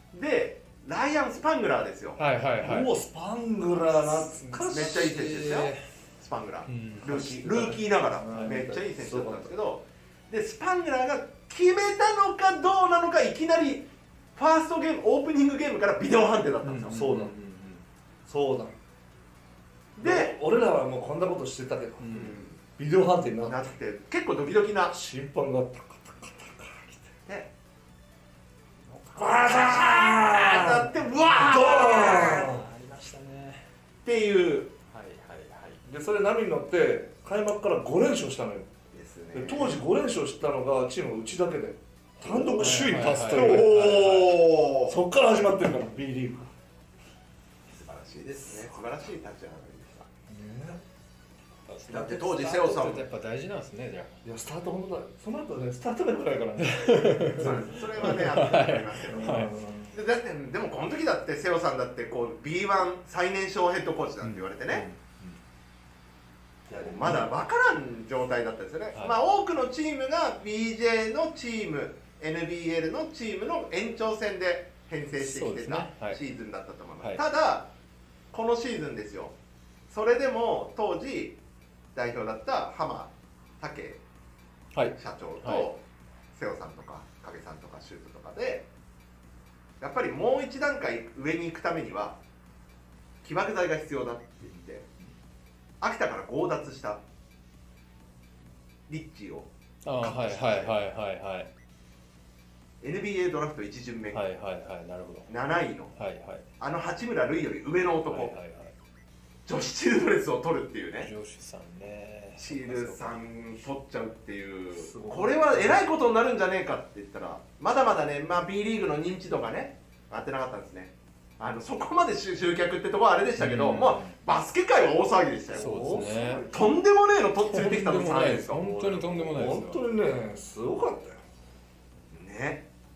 い。でライアン・スパングラーですよはいはいはい。もうスパングラー懐かしいめっちゃいい選手ですよスパングラーうんルーキールーキーながうらんめっちゃいい選手だったんですけどでスパングラーが決めたのかどうなのかいきなりファーストゲームオープニングゲームからビデオ判定だったんですよ、そうだそうだで、俺らはもうこんなことしてたけどうんうんビデオ判定になったなって結構ドキドキな審判がタカで当バたカってうわードーンありましたね。っていうはいはいーンでそれ波に乗って開幕から5連勝したのよですで当時5連勝したのがチームうちだけで単独首位に立つとはいはいはいいうおお素そっから始まってるから B リーグ晴らしいですね素晴らしい立ち上がりでしたはい。だって当時瀬尾さんもやっぱ大事なんですねじゃあ。いやスタート本当だよその後ねスタートが良くないからねそうなんですそれはねあったと思いますけどはいでだってでもこの時だって瀬尾さんだってこう B1 最年少ヘッドコーチだって言われてね、いやでもまだ分からん状態だったんですよね、はいまあ、多くのチームが BJ のチーム NBL のチームの延長戦で編成してそきうでてすねたはいシーズンだったと思いますはいただこのシーズンですよそれでも当時代表だった浜武はい。社長はと瀬尾さんとか影さんとかシュートとかでやっぱりもう一段階上に行くためには起爆剤が必要だって言って秋田から強奪したリッチーをああはいはいはいはいはい NBA ドラフト1巡目、はいはいはいなるほど。 7位のはいはい。あの八村塁より上の男、はいはいは女子チルドレスを取るっていうい。ね上司さんね。チルさん取っちゃうっていうすごいこれはえらいことになるんじゃねえかって言ったらまだまだね、まあ、B リーグの認知度がね上がってなかったんですねあのそこまで集集客ってとこはあれでしたけど、うんまあ、バスケ界は大騒ぎでしたよそうですね。とんでもねえのと連れてきたとのんでもな3いでですす。か本当にとんでもないです本よ。当にねすごかったよね